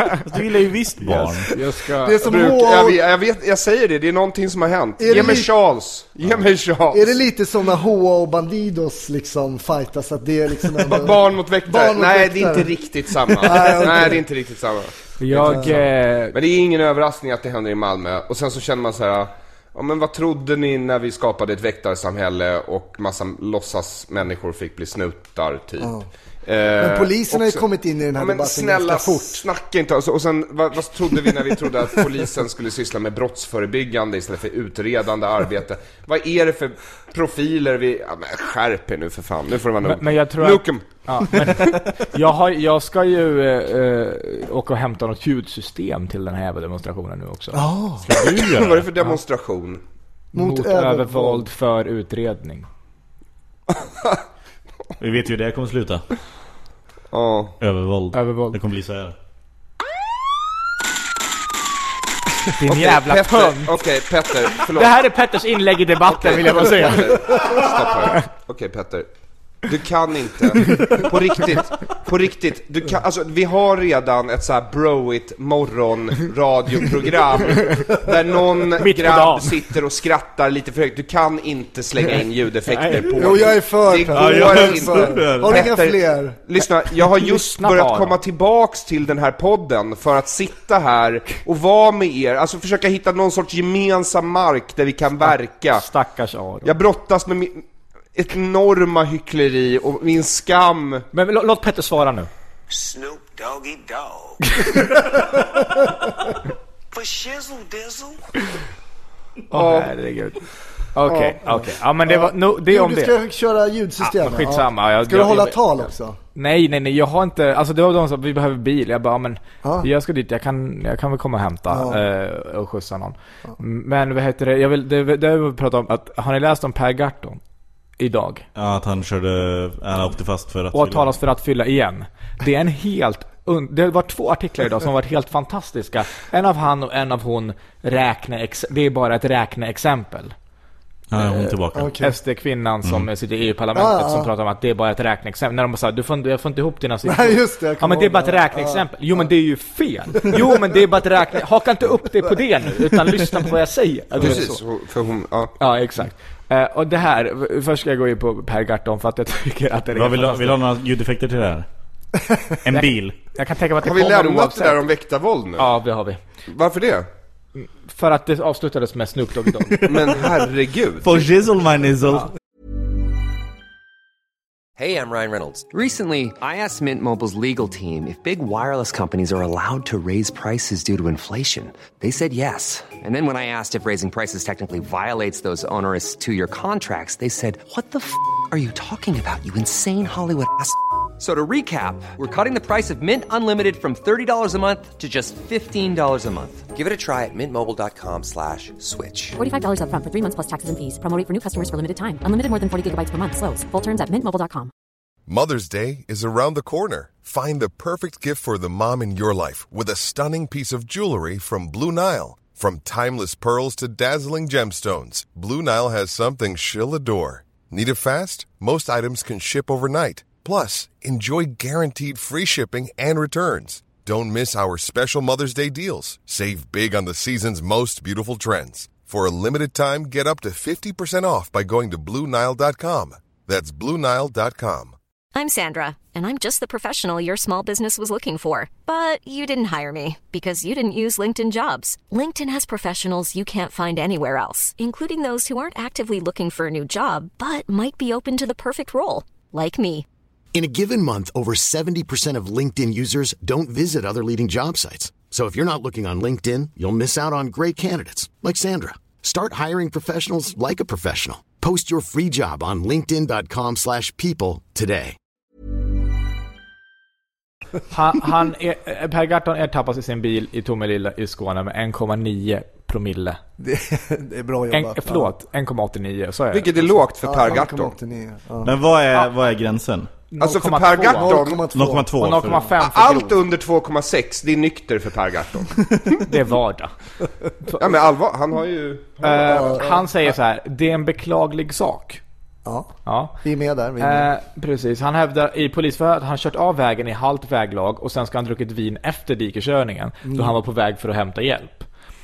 Du gillar ju visst barn. Jag ska... Det är som Bruk, H- jag, vet, jag, vet, jag säger det, det är någonting som har hänt. Är Ge det mig li- Charles! Ge mig Charles! Är det lite som när HA och Bandidos liksom fightas? Att det är liksom ändå- Ba- barn mot väktare? Barn mot Nej, det är väktare. inte riktigt samma. Nej, okej. Nej, det är inte riktigt samma. Jag... Eh, Men det är ingen överraskning att det händer i Malmö. Och sen så känner man så här, ja men vad trodde ni när vi skapade ett väktarsamhälle och massa låtsas människor fick bli snutar typ? Men polisen har eh, ju också- kommit in i den här Ja, men debatten snälla, ganska fort. snacka inte. Alltså, och sen, vad, vad trodde vi när vi trodde att polisen skulle syssla med brottsförebyggande istället för utredande arbete? Vad är det för profiler vi... Ja, men skärp er nu för fan, nu får det vara nog. Men- men jag tror Nuke att- 'em. Ja, men jag, har, jag ska ju eh, eh, åka och hämta något ljudsystem till den här jävla demonstrationen nu också. Ah. Du Vad var det gör. för demonstration? Mot Mot, övervåld. övervåld för utredning. Vi vet ju hur det kommer sluta. Ja. Övervåld. Övervåld. Det kommer bli så här. Din jävla Petter, pung! Okej, Petter, förlåt. Det här är Petters inlägg i debatten vill jag bara säga. Petter, Stopp här. Okej Petter. Du kan inte, på riktigt, på riktigt. Du kan, alltså, vi har redan ett så här broigt morgonradioprogram där någon Mitt på dagen. grabb sitter och skrattar lite för högt. Du kan inte slänga in ljudeffekter på. Jo, jag är för Det Per. går jag är inte. för Per. Har du inga Petter, fler? Lyssna, jag har just Lyssna börjat bara. komma tillbaks till den här podden för att sitta här och vara med er, alltså försöka hitta någon sorts gemensam mark där vi kan verka. Stackars Aron. Jag brottas med min ett enorma hyckleri och min skam. Men lå- låt Petter svara nu. Snoop Doggy Dogg. For shizzle dizzle. Åh herregud. Okej, okej. Ja men det var, no, det är Jo, om du det. ska köra ljudsystem. Ja, men skitsamma. Ja. Jag- Ska du jag- hålla jag- tal också? Nej, nej, nej, jag har inte, alltså det var de som vi behöver bil. Jag bara, ja, men Ja. jag ska dit, jag kan, jag kan väl komma och hämta eh, och skjutsa någon. Men vad heter det, jag vill, det, det vill vi prata om, att, har ni läst om Per Gahrton? Idag. Ja, att han körde... Han åkte fast för att... Åtalas för att fylla igen. Det är en helt un- det var två artiklar idag som har varit helt fantastiska. En av han och en av hon räkna det är bara ett räkneexempel. Nej, hon är tillbaka. Okej. SD-kvinnan som sitter i EU-parlamentet Ja, ja, ja. som pratar om att det är bara ett räkneexempel. När de bara sa, du får, inte- jag får inte ihop dina siffror. Nej, just det, jag ja kommer men det är ihåg bara ett det. Ja, räkneexempel. Jo men det är ju fel. Jo men det är bara ett räkne... Haka inte upp dig på det nu, utan lyssna på vad jag säger. Eller så. Precis, och- för hon, ja. Ja, exakt. Eh, och det här, v- först ska jag gå in på Per Gahrton för att jag tycker att det är Vad vill du ha- fantastiskt. vill du ha några ljudeffekter till det här? En bil. Jag kan tänka mig att det Har vi kommer lämnat det oavsett. där om väktarvåld nu? Ja, det har vi. Varför det? För att det avslutades med Snoop Dogg Dogg. Men herregud. For jizzle my nizzle. Hey, I'm Ryan Reynolds. Recently, I asked Mint Mobile's legal team if big wireless companies are allowed to raise prices due to inflation. They said yes. And then when I asked if raising prices technically violates those onerous two year contracts, they said, What the f are you talking about, you insane Hollywood ass? f- So to recap, we're cutting the price of Mint Unlimited from $30 a month to just $15 a month. Give it a try at mintmobile.com slash switch. $45 upfront for three months plus taxes and fees. Promo rate for new customers for limited time. Unlimited more than 40 gigabytes per month. Slows. Full terms at mintmobile.com. Mother's Day is around the corner. Find the perfect gift for the mom in your life with a stunning piece of jewelry from Blue Nile. From timeless pearls to dazzling gemstones, Blue Nile has something she'll adore. Need it fast? Most items can ship overnight. Plus, enjoy guaranteed free shipping and returns. Don't miss our special Mother's Day deals. Save big on the season's most beautiful trends. For a limited time, get up to 50% off by going to BlueNile.com. That's BlueNile.com. I'm Sandra, and I'm just the professional your small business was looking for. But you didn't hire me because you didn't use LinkedIn jobs. LinkedIn has professionals you can't find anywhere else, including those who aren't actively looking for a new job but might be open to the perfect role, like me. In a given month, over 70% of LinkedIn users don't visit other leading job sites. So if you're not looking on LinkedIn, you'll miss out on great candidates like Sandra. Start hiring professionals like a professional. Post your free job on linkedin.com/people slash people today. Han, han är, eh, per Gahrton ertappas i sin bil i Tomelilla i Skåne med 1,9 promille. Det, det är bra En, jobbat. förlåt, 1,89. Så är det. Vilket är lågt för Per Gahrton. 1,89. Ja. Men vad är, vad är gränsen? Alltså för Per 0,2. Gahrton, 0,2. 0,2? Och för- 0,5 för allt allt under 2,6 det är nykter för Per Gahrton. Det är vardag. Ja men allvar, han har ju... Eh, han säger så här, det är en beklaglig sak. Ja, Ja. vi är med där. Vi är med. Eh, precis, han hävdar i polisförhör att han kört av vägen i halt väglag och sen ska han druckit vin efter dikeskörningen Mm. då han var på väg för att hämta hjälp.